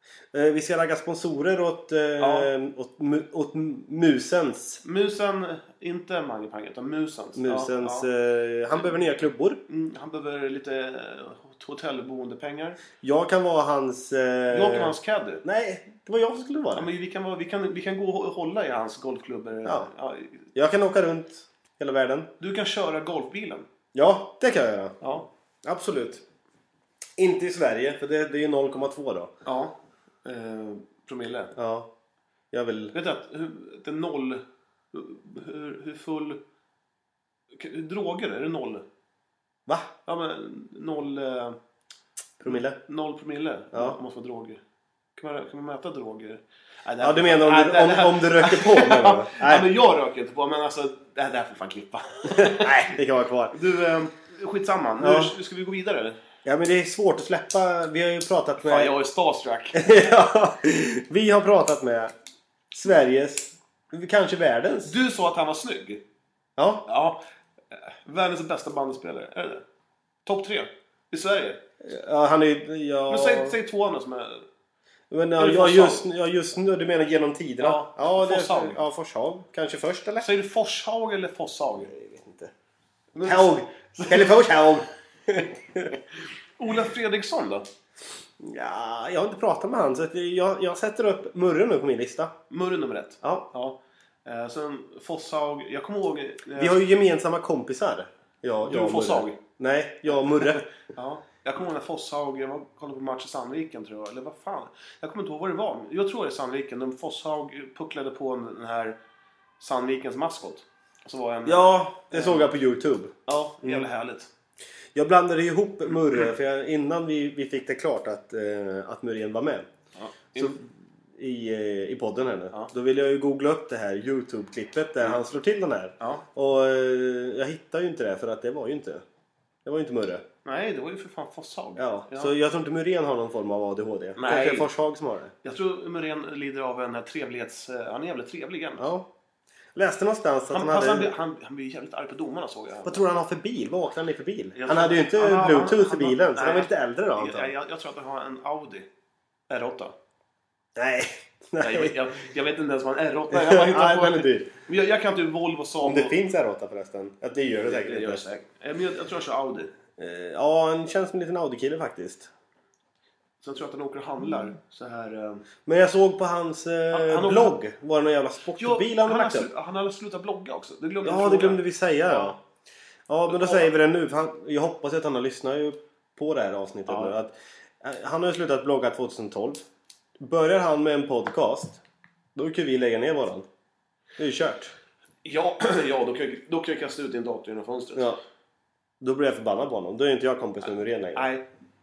Eh, Vi ska ragga sponsorer åt, eh, Ja. åt, mu- åt musens Musen, inte Mange Pang, utan musens. Musens, Ja, ja. Eh, han behöver nya klubbor. Mm, han behöver lite eh, hotellboendepengar. Jag kan vara hans... Eh, Jag kan vara hans caddy. Nej, det var jag som skulle vara Ja, det. men vi, kan vara, vi, kan, vi kan gå och hålla i hans golfklubbor. Ja. Ja, Jag kan åka runt hela världen. du kan köra golfbilen. Ja, det kan jag göra. Ja. Absolut. Inte i Sverige, för det, det är ju 0,2 då. ja. Eh, promille. Ja. Jag vill... Vet du att hur, det är noll... Hur, hur full... hur- Droger, är det noll? Va? Ja, men noll, eh, Promille? noll promille Ja. måste vara droger. Kan man, kan man mäta droger? Nej, det här- Ja, du menar om Nej, du, det här- om, om du röker på menar du? Ja, Nej, men jag röker inte på, men alltså det här, det här får fan klippa. nej, det kan vara kvar. Du, eh, skitsamma. Nu Ja. ska vi gå vidare. eller? Ja, men det är svårt att släppa. Vi har ju pratat Fan, med... jag är starstruck. ja, vi har pratat med Sveriges, kanske världens. Du sa att han var snygg. Ja, Ja. Eh, Världens bästa bandespelare. Är det det? Topp tre? I Sverige? Ja, han är ju- ja, Men säg, säg två andra som är... men, är ja, det ja, Forshaug? just, ja, just nu. Du menar genom tiderna? Ja, det, Forshaug. ja Forshaug. Kanske först eller? Säger du Forshaug eller Fosshaug? Jag vet inte. Men- Haug! Eller Forshaug! Ola Fredriksson då? Ja, jag har inte pratat med han så att jag, jag sätter upp Murre nu på min lista. Murre nummer ett. Ja. Ja. Eh, sen Fosshaug. Jag kommer ihåg... eh, Vi har ju gemensamma kompisar. Jag, Du jag och Forshaug. Murre. Nej, jag och Murre. Ja. Jag kommer ihåg när Fosshaug, jag var, kollade på match i Sandviken tror jag, eller vad fan. Jag kommer inte ihåg vad det var. Jag tror det är Sandviken. De Fosshaug pucklade på en- den här Sandvikens maskot. Så var en... ja, Mm. det såg jag på Youtube. ja jävla härligt. Jag blandade ihop Murre för jag, innan vi, vi fick det klart att, eh, att Murren var med. Ja. Så, i, eh, I podden här nu. Ja. Mm. Då ville jag ju googla upp det här Youtube-klippet där han slår till den här. ja. Och eh, jag hittar ju inte det för att det var ju inte Det var ju inte Murre. Nej, det var ju för fan Fosshaug. Ja. Så jag tror inte Murren har någon form av ADHD. Nej. Kanske Forshag som har det. Jag tror Muren lider av en här trevlighets... eh, Han är jävligt trevlig han. Ja. Läste någonstans att Han, han, han, han, hade... blir- han, han blir jävligt arg på domarna såg jag. Vad tror du han har för bil? Vad åkte han i för bil? Jag han hade ju inte tror- han- han- bluetooth han- i bilen, så nej. han var lite äldre då antar jag, jag. jag, jag tror att han har en Audi R8. Nej. Nej, jag, jag, jag vet inte ens vad en R8 är. Jag, bara Nej, hittar på- den är dyr. Men jag, jag kan inte Volvo, Saab... Om det finns R8 förresten. Ja, det gör det säkert Det gör inte. jag säkert. Eh, Men jag, jag tror jag kör Audi. Eh, Ja, han känns som en liten Audi-kille faktiskt. Sen tror jag att han åker och Mm. handlar så här... eh, Men jag såg på hans eh, Han- han åker- blogg. Var det någon jävla Ja, sportbil han hade har lagt upp? slu- han har slutat blogga också. Det glömde jag Ja, det fråga. glömde vi säga ja. Ja, men då Ja. säger vi det nu. För han, jag hoppas att han har lyssnat ju på det här avsnittet Ja. nu. Att, eh, han har ju slutat blogga 2012. Börjar han med en podcast, då kan vi lägga ner våran. Det är ju kört. Ja, ja då, kan jag, då kan jag kasta ut din dator genom fönstret. Ja. Då blir jag förbannad på honom. Då är inte jag kompis med Muren längre. Nej.